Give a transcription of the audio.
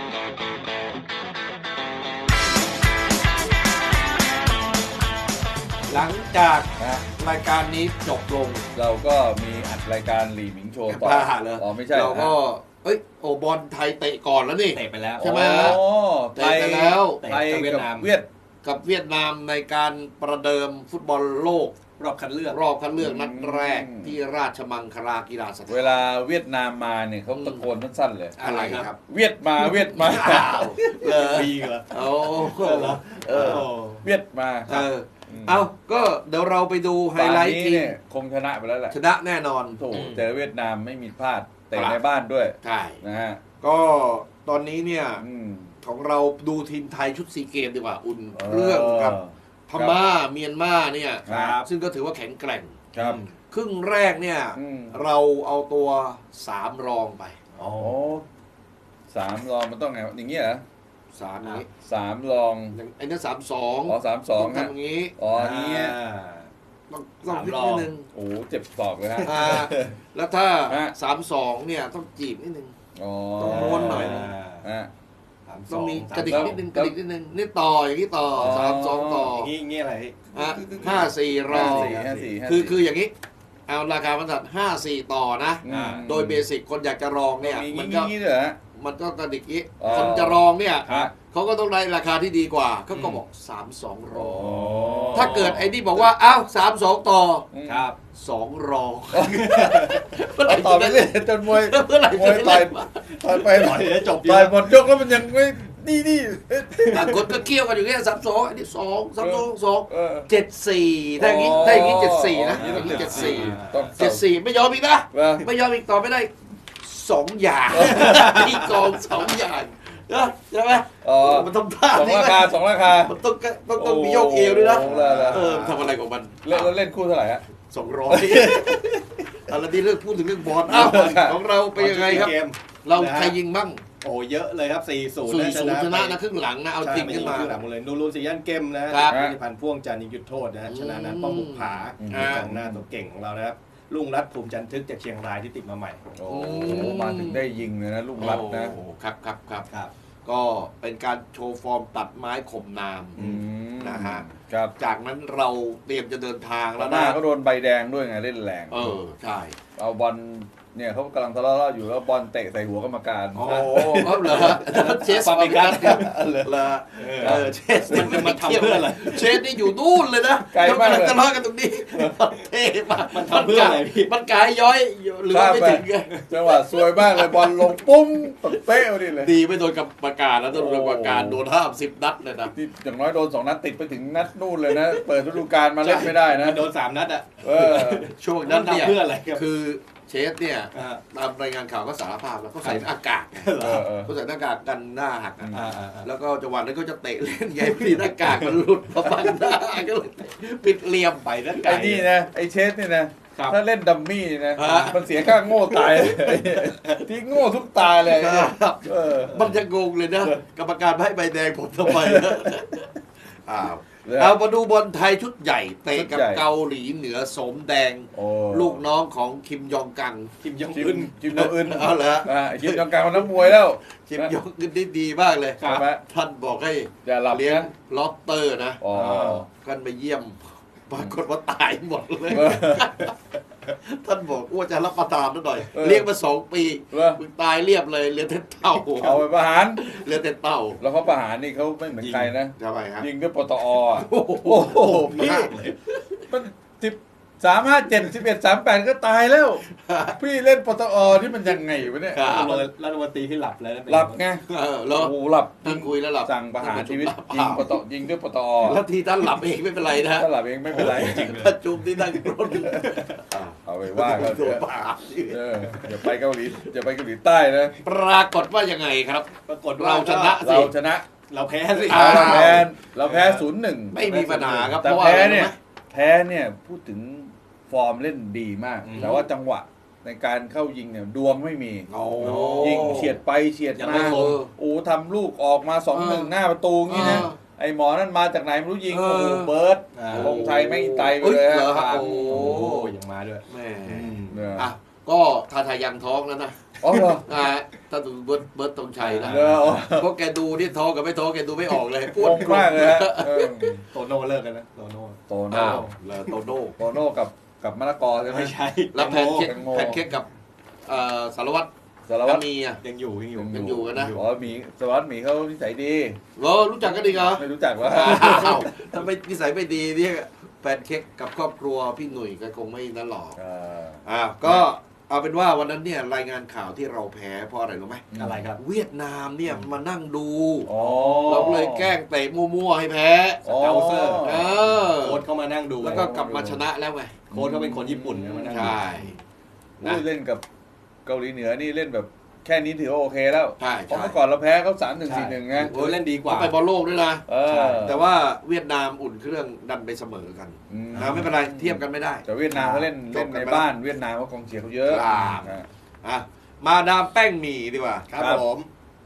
ลังจากนะรายการนี้จบลงเราก็มีอัดรายการหลีหมิงโชว์ต่อบ้าเหรออ๋อไม่ใช่เราก็ เอ้ยโอบอลไทยเตะก่อนแล้วนี่ เตะไปแล้วใช่ไหมอ๋อเตะไปแล้ว ไทยเตะกับเวียกับดนามเวียดกับเวียดนามในการประเดิมฟุตบอลโลก รอบคัดเลือก รอบคัดเลือกนัดแรกอืมที่ราชมังคลากีฬาสถานเวลาเวียดนามมาเนี่ยเขาตะโกนสั้นๆเลย อะไรครับ เวียดมาเวียดมาอ้าวเหรอปีเหรอโอ้โหเออเวียดมาเออเอาก็เดี๋ยวเราไปดูไฮไลท์ป่านนี้ทีมเนี่ยคงชนะไปแล้วแหละชนะแน่นอนโถเจอเวียดนามไม่มีพลาดแต่ครับในบ้านด้วยใช่นะฮะก็ตอนนี้เนี่ยอืมของเราดูทีมไทยชุดซีเกมดีกว่าอุ่นเครื่องกับ พม่าเมียนมาเนี่ยครับซึ่งก็ถือว่าแข็งแกร่งครับ ครึ่งแรกเนี่ยอืม เราเอาตัวสามรองไปโอ้สามรองมันต้องไงอย่างเงี้ยเหรอสามนี้สามรองอย่างไอ้นั่นสามสองอ๋อสามสองต้องฮะทำอย่างนี้อ๋ออย่างเงี้ยต้องต้องสามนิดรองนึงโอ้โหเจ็บศอกเลยฮะ อ่าแล้วถ้าฮะ สามสองเนี่ยต้องจีบนิดนึง อ๋อต้องม้วนหน่อย ฮะ ต้องมีกระดิกแล้วนิดนึงกระดิกนิดนึงนี่ต่ออย่างนี้ต่อออสามสองต่ออย่างงี้อย่างงี้อะไร ฮะห้าสี่รอห้าสี่ห้าสี่ห้าคือสี่คืออย่างนี้ เอาราคาบรรทัดห้าสี่ต่อนะ อืม โดยเบสิกคนอยากจะรองเนี่ย มีมันงี้ก็งี้ด้วยเหรอฮะ มันก็กระดิกอีกอ๋อคนจะรองเนี่ยฮะเขาก็ต้องได้ราคาที่ดีกว่าเขาก็บอกสามสองรองอ๋อถ้าเกิดไอ้นี่บอกว่าอ้าวสามสองต่ออืมครับ สองรองเมื่อไหร่ต่อไปจะเรื่ได้อยจนมวยเมื่อไหร่มวยจะต่อได้ยต่อยไปต่อยแล้วจบดีต่อยหมดยกแล้วมันยังไม่นี่นี่เอ๊ะบางคนก็เกี่ยวกันอยู่แค่สามสองอันนี้สองสามสองสองเออ เจ็ดสี่ถ้าอย่างนี้ถ้าอย่างนี้เจ็ดสี่นะอย่างนี้เจ็ดสี่ ต้องเจ็ดสี่ไม่ยอมอีกนะว่าไม่ยอมอีกต่อไม่ได้ สองอย่างที่กองสองอย่างนะใช่ไหมอ๋อมันต้องท่าสองนี้รานะคาสองราคา มันต้องต้องต้องมีโยกเอวด้วยนะโอ้โหแล้วแล้วเออทำอะไรของมันเล่นแล้วเล่นคู่เท่าไหร่ฮะสองร้อยอะไรที่เรื่องพูดถึงเรื่องบอลอ้าวของเราเป็นยังไงครับเกมเรานะฮะใครยิงบ้างโอ้เยอะเลยครับ 4-0สี่ศูนย์ชนะนะครึ่งหลังนะ เอาจริงขึ้นมาใช่ไยิงครึ่งหลังหมดเลยนูรูนซียันเกมนะครับนิพันธ์พ่วงจันทร์ยิงจุดโทษนะฮะอืมชนะนั้นป้องบุกผาอืมกองหน้าตัวเก่งของเรานะครับ ลุงรัตน์ภูมิจันทึกจากเชียงรายที่ติดมาใหม่ โอ้โหมาถึงได้ยิงเลยนะลูกรัดนะ โอ้ครับครับครับ ครับ ก็เป็นการโชว์ฟอร์มตัดไม้ข่มนามอืม นะฮะ ครับจากนั้นเราเตรียมจะเดินทางแล้แล้ววหน้านะเขาโดนใบแดงด้วยไงเล่นแรง เออ ใช่ เอาบอลเนี่ยเขากำลังทะเลาะอยู่แล้วบอลเตะใส่หัวกรรมการโอ้เอาเหรอเชสฟาบิกัสครับเหรอเออเออเชสมันจะมาทำเพื่ออะไรเชสนี่อยู่นู่นเลยนะไกลมากเลยทะเลาะกันตรงนี้เท่มากมันทำเพื่ออะไรพี่มันกายย้อยหรือว่าไม่ถึงไงจังหวะสวยมากเลยบอลลงปุ้งตกเป๊ะพอดีเลยดีไม่โดนกรรมการแล้วโดนกรรมการโดนห้ามสิบนัดเลยนะที่อย่างน้อยโดนสองนัดติดไปถึงนัดนู่นเลยนะ เปิดฤดูกาลมาเล่นไม่ได้นะมันโดนสามนัดอะเออช่วงมันั้นนเนี่ยทำเพื่ออะไรครับคือ เชสเนี่ยอ่า ตามรายงานข่าวก็สารภาพแล้วเขาใส่หน้ากากไงเออเออ เขาใส่หน้ากากกันหน้าหักอะอ่าอ่าอ่าแล้วก็จังหวะนั้นก็จะเตะเล่นไงพอดีหน้ากากมันหลุดมาบังหน้าก็เลยปิดเหลี่ยมไปนั่นไกลไอ้นี่นะไอ้เชสนี่นะครับถ้าเล่นดัมมี่นี่นะฮะ มันเสียค่าโง่ตายเลยที่โง่ทุกตายเลยครับ เออ มันจะงงเลยนะ กรรมการให้ใบแดงผมทำไมนะอ้าว เลยเอามาดูบอลไทยชุดใหญ่เตะกับชุดใหญ่เกาหลีเหนือสมแดงโอ้ลูกน้องของคิมยองกัง คิมยองจิอึมนจิมโนอึนเอาเหรออ่าจิมยองกลางมันนักมวยแล้ว คิมยองอึนได้ดีมากเลยใช่ไหมท่านบอกให้อย่าหลับเลี้ยงนะล็อบสเตอร์นะอ๋อท่านไปเยี่ยมปรากฏว่าตายหมดเลยเออ ท่านบอกว่าจะรับประทานนิดหน่อย เออเลี้ยงมาสองปีเหรอ มึงตายเรียบเลยเหลือแต่เต่าเอาไปประหาร เหลือแต่เต่าแล้วเขาประหารนี่เขาไม่เหมือนใครนะ ทำไมครับยิงด้วยปตออะโอ้โหโอ้โหพี่มากเลยมันสิบสามห้าเจ็ดสิบเอ็ดสามแปดก็ตายแล้ว พี่เล่นปตอที่มันยังไงวะเนี่ยครับ รัฐมนตรีที่หลับแล้วนั่นเองหลับไงเออแล้วโอ้โหหลับท่านคุยแล้วหลับสั่งประหารชีวิตท่านยิงปประตอยิงด้วยปตอแล้วทีท่านหลับเองไม่เป็นไรนะถ้าหลับเองไม่เป็นไรประชุมที่นั่งรถเอา ไปว่าเขาตัเถวอะป่าเอออย่าไปเกาหลีอย่าไปเกาหลีใต้นะ ปรากฏว่ายังไงครับ ปรากฏว่าเราชนะสิเราชนะ เราแพ้สิอ่าเราแพ้เราแพ้ศูนย์หนึ่งไม่มีปัญหาครับแต่เพราะว่าแพ้อะไรรู้เนี่ยไหมแพ้เนี่ยพูดถึงฟอร์มเล่นดีมาก แต่ว่าจังหวะในการเข้ายิงเนี่ยดวงไม่มีโอ้ยิงเฉียดไปเฉียดยังมาไม่คมโอ้ทำลูกออกมาสองหนึ่งหน้าประตูงี้นะเออไอหมอนั่นมาจากไหนไม่รู้ยิงเออโอ้โหเบิร์ดอ่าลงไทยไม่ไตไปเอ้ยเลยเหรอฮะครับโอ้โอ้โหยัง มาด้วยแม่เนี่ยอะก็ทาทายังท้องแล้วนะอ๋อเหรออ่าถ้าดูเบิร์ดเบิร์ดตรงชัยนะเหรออ๋อเพราะแกดูนี่โทรกับไม่โทรแกดูไม่ออกเลยพูงดงมากเลยฮะเออโตโน่เลิกกันนะโตโน่โตอ้าโน่วแล้วโตโน่โตโน่กับกับมะละกอใช่ไหม ไม่ใช่แล้วแพนเค้กแตงโม แพนเค้กกับเอ่อสารวัตรสารวัตร มีอะ ยังอยู่ยังอยู่ ยังอยู่กันนะ อ๋อหมีสารวัตรหมีเขานิสัยดีโอ้รู้จักกันดีเหรอไม่รู้จักว่า อ้าวถ้าไม่นิสัยไม่ดีเนี่ยแพ นเค้กกับครอบครัวพี่หนุ่ยก็คงไม่นั่นหรอกอ่าอ้าวก็เอาเป็นว่าวันนั้นเนี่ยรายงานข่าวที่เราแพ้เพราะอะไรรู้ไหมอะไรครับ เวียดนามเนี่ยมานั่งดูอ๋อเราเลยแกล้งเตะมั่วๆให้แพ้อ๋อเกาเซอร์เออโค้ชเข้ามานั่งดูแล้วก็กลับมาชนะแล้วไงโค้ชเขาเป็นคนญี่ปุ่นนะมานั่งดูใช่อุ้ยเล่นกับเกาหลีเหนือนี่เล่นแบบ แค่นี้ถือว่าโอเคแล้วใช่เพราะใช่เมื่อก่อนเราแพ้เขาสามหนึ่งสี่หนึ่งไงโอ้ยเล่นดีกว่า เขาไปบอลโลกด้วยนะ เอใช่อแต่ว่าเวียดนามอุ่นเครื่องดันไปเสมอกันอืมนะไม่เป็นไรเทียบกันไม่ได้ แต่เวียดนามเขาเล่นจเล่บนกันในไปแล้วบ้านเวียดนามเขากองเชียร์เขาเยอะครับอะอะมาดามแป้งหมี่ดีกว่าครับครับผม